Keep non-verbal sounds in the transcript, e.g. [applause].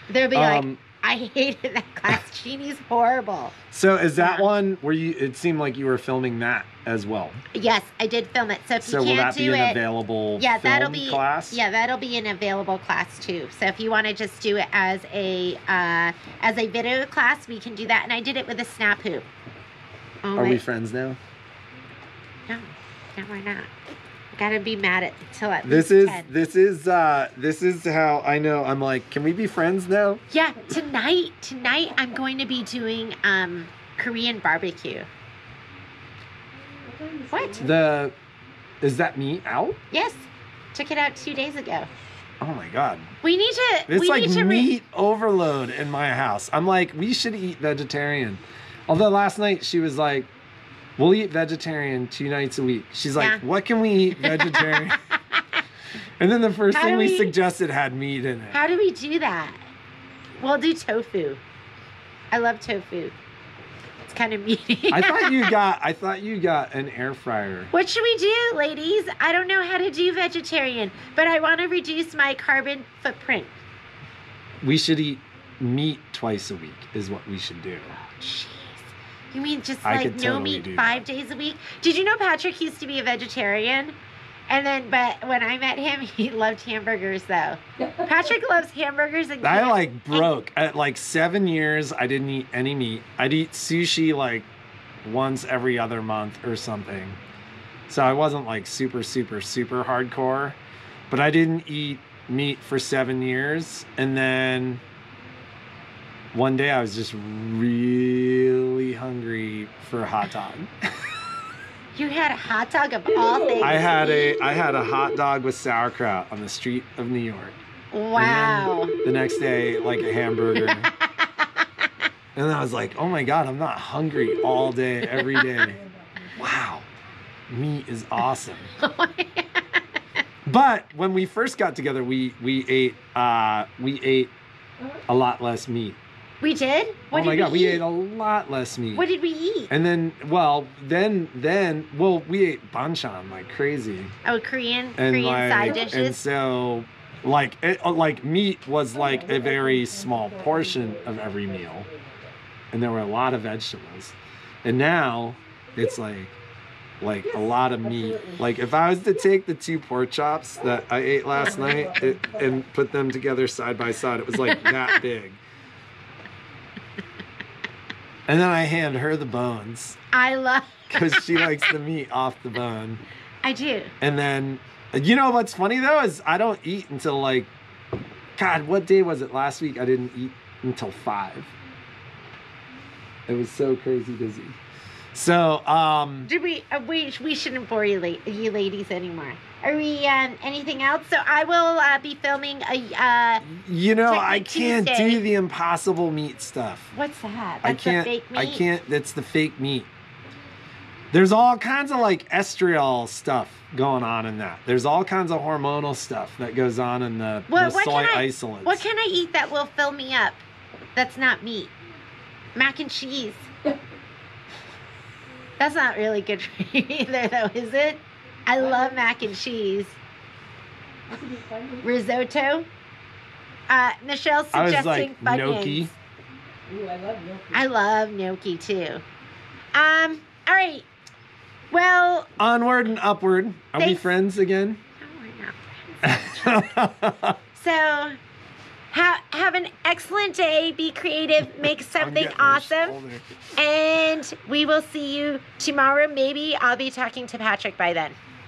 They'll be like, Um, I hated that class. Jeannie's [laughs] horrible. So is that Yeah. one where you? It seemed like you were filming that as well. Yes, I did film it. So if So you will can't that be do an it, available yeah, that'll be class? yeah, that'll be an available class too. So if you want to just do it as a uh, as a video class, we can do that. And I did it with a snap hoop. Oh Are my- we friends now? No, no, we're not. Gotta be mad at till at This is 10. this is uh this is how I know I'm like, can we be friends now? Yeah, tonight, tonight I'm going to be doing um Korean barbecue. What? The is that meat out? Yes, took it out two days ago. Oh my god. We need to. It's we like need to re- meat overload in my house. I'm like, we should eat vegetarian. Although last night she was like, we'll eat vegetarian two nights a week. She's like, Yeah. what can we eat [laughs] vegetarian? and then the first How thing we, we- suggested had meat in it. How do we do that? We'll do tofu. I love tofu. It's kind of meaty. I thought you [laughs] got I thought you got an air fryer. What should we do, ladies? I don't know how to do vegetarian, but I want to reduce my carbon footprint. We should eat meat twice a week is what we should do. Oh, jeez. You mean just I like no totally meat do five days a week? Did you know Patrick used to be a vegetarian? And then, but when I met him, [laughs] he loved hamburgers though. [laughs] Patrick loves hamburgers and I like broke at like seven years. I didn't eat any meat. I'd eat sushi like once every other month or something. So I wasn't like super, super, super hardcore. But I didn't eat meat for seven years. And then one day I was just really hungry for a hot dog. You had a hot dog of all [laughs] things. I had a I had a hot dog with sauerkraut on the street of New York. Wow. The next day, like a hamburger. [laughs] And then I was like, oh my God, I'm not hungry all day, every day. Wow. Meat is awesome. [laughs] But when we first got together, we we ate uh we ate a lot less meat. We did? What oh my did god, we, we ate a lot less meat. What did we eat? and then well, then then well, we ate banchan like crazy. Oh, Korean, And Korean like side and dishes. so like it, uh, like meat was like a very small portion of every meal. And there were a lot of vegetables. And now it's like like a lot of meat. Like if I was to take the two pork chops that I ate last night it, and put them together side by side, it was like that [laughs] big. And then I hand her the bones I love. [laughs] because she likes the meat off the bone. I do. And then, you know what's funny though is I don't eat until like, God, what day was it last week? I didn't eat until five. It was so crazy busy. So, um, Did we? Uh, we we shouldn't bore you, la- you ladies anymore. Are we? Um, anything else? So I will uh, be filming a. Uh, you know, I can't Tuesday. do the impossible meat stuff. what's that? I That's can't. The fake meat. I can't. That's the fake meat. There's all kinds of like estriol stuff going on in that. There's all kinds of hormonal stuff that goes on in the, What- the soy I- isolates. What can I eat that will fill me up? That's not meat. Mac and cheese. [laughs] That's not really good for [laughs] you either, though, is it? I love mac and cheese. Risotto. Uh, Michelle's I was suggesting like gnocchi. Ooh, I love gnocchi. I love gnocchi too. Um. All right. Well, Onward and upward. Are we friends again? no, we're not friends. So, ha- have an excellent day. Be creative. [laughs] Make something awesome. And we will see you tomorrow. Maybe I'll be talking to Patrick by then,